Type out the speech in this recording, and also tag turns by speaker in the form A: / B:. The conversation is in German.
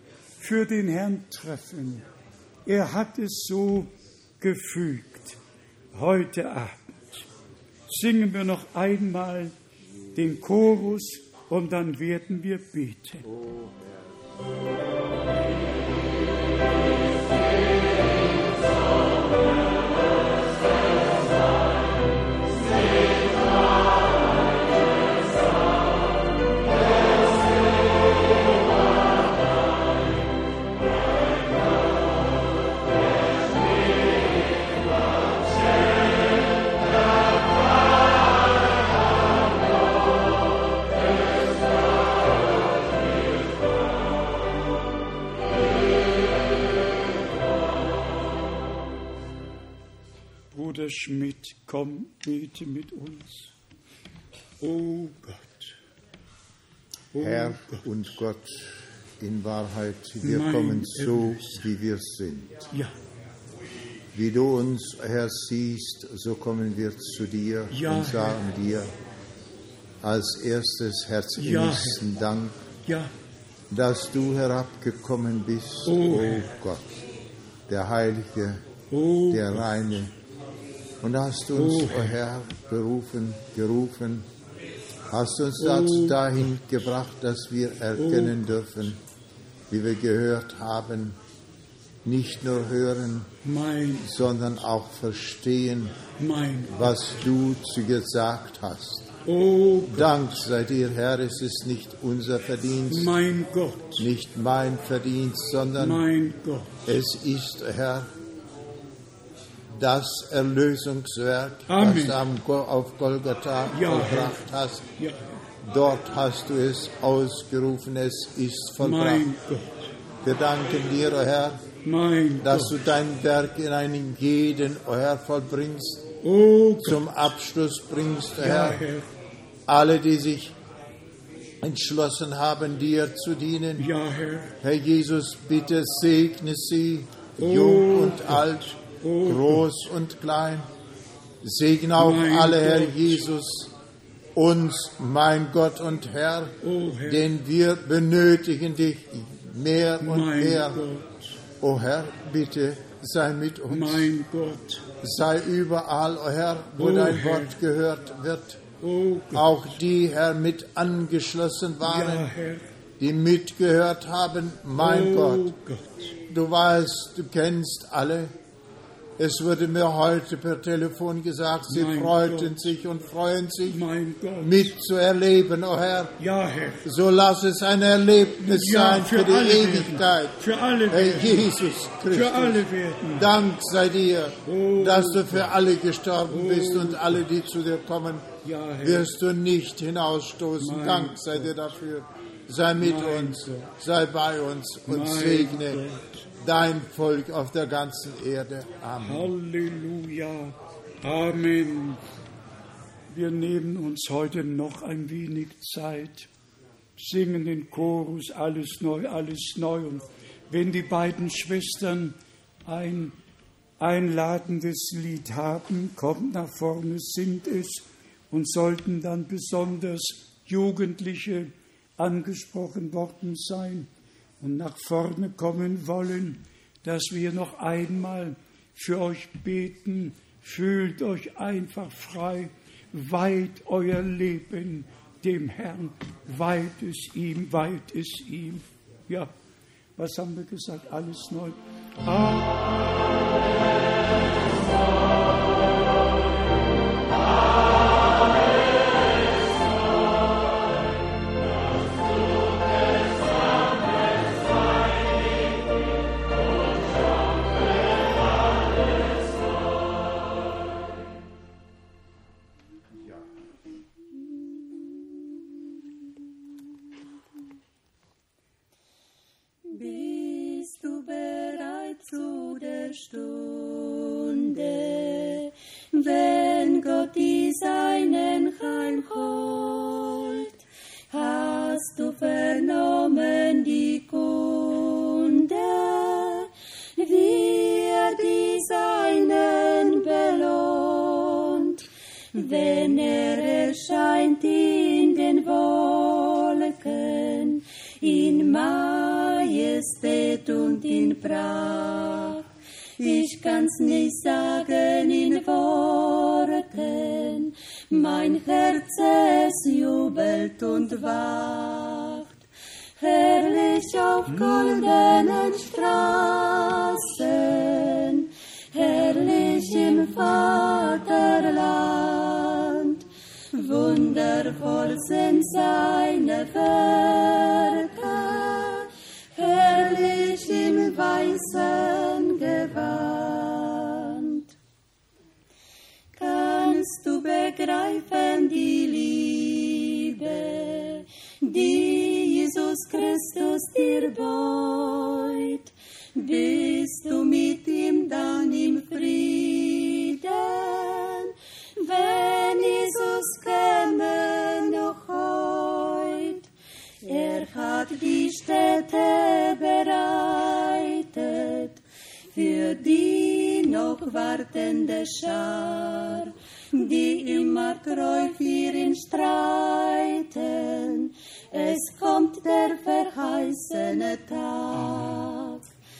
A: für den Herrn treffen. Er hat es so gefügt. Heute Abend singen wir noch einmal den Chorus und dann werden wir beten. Oh, Bruder Schmidt, komm, bete mit uns. Oh Gott.
B: Oh Herr Gott. und Gott, in Wahrheit, wir mein kommen so, wie wir sind. Ja. Wie du uns, Herr, siehst, so kommen wir zu dir ja, und sagen Herr. dir als erstes herzlichen ja, Dank, ja. dass du herabgekommen bist, oh, oh Gott, der Heilige, oh, der Reine, und hast uns, oh, oh Herr, berufen, gerufen, hast uns oh, dahin gebracht, dass wir erkennen oh, dürfen, wie wir gehört haben, nicht nur hören, mein, sondern auch verstehen, mein, was du zu gesagt hast. Oh Dank sei dir, Herr, es ist nicht unser Verdienst,
A: mein Gott,
B: nicht mein Verdienst, sondern
A: mein Gott.
B: es ist, Herr, das Erlösungswerk, Amen. das du auf Golgatha ja, vollbracht hast. Ja. Dort hast du es ausgerufen, es ist vollbracht. Wir danken dir, o oh Herr, mein dass Gott. du dein Werk in einen jeden, o oh Herr, vollbringst, oh zum Abschluss bringst, o oh ja, Herr. Alle, die sich entschlossen haben, dir zu dienen. Ja, Herr. Herr Jesus, bitte segne sie, jung und alt groß und klein. Segne auch alle, Herr Jesus, uns, mein Gott und Herr, oh denn wir benötigen dich mehr und mehr. O oh Herr, bitte sei mit uns.
A: Mein Gott.
B: Sei überall, o oh Herr, wo oh dein Herr. Wort gehört wird. Oh auch die, Herr, mit angeschlossen waren, ja, die mitgehört haben, mein Gott. Gott. Du weißt, du kennst alle. Es wurde mir heute per Telefon gesagt, Sie mein freuten Gott. sich und freuen sich, mitzuerleben, o oh Herr. Ja, Herr. So lass es ein Erlebnis ja, sein für, für die Ewigkeit.
A: Werden. Für alle
B: Herr werden. Jesus Christus.
A: Für alle werden.
B: Dank sei dir, oh, dass du für alle gestorben oh, bist und alle, die zu dir kommen, ja, wirst du nicht hinausstoßen. Mein Dank sei dir dafür. Sei mit mein uns, Gott. sei bei uns und mein segne. Dein Volk auf der ganzen Erde. Amen.
A: Halleluja. Amen. Wir nehmen uns heute noch ein wenig Zeit, singen den Chorus, alles neu, alles neu. Und wenn die beiden Schwestern ein einladendes Lied haben, kommt nach vorne, singt es und sollten dann besonders Jugendliche angesprochen worden sein und nach vorne kommen wollen, dass wir noch einmal für euch beten. Fühlt euch einfach frei, weiht euer Leben dem Herrn, weiht es ihm, weiht es ihm. Ja, was haben wir gesagt? Alles neu. Amen.
C: Heimholt. Hast du vernommen die Kunde, wie er die Seinen belohnt, wenn er erscheint in den Wolken, in Majestät und in Pracht. Ich kann's nicht sagen in Worten, mein Herz es jubelt und wacht. Herrlich auf goldenen Straßen, herrlich im Vaterland, wundervoll sind seine Werke, herrlich im weißen Du begreifen die Liebe, die Jesus Christus dir beut? Bist du mit ihm dann im Frieden, wenn Jesus käme noch heut? Er hat die Städte bereitet für die noch wartende Schar, die immer treu für ihn streiten. Es kommt der verheißene Tag.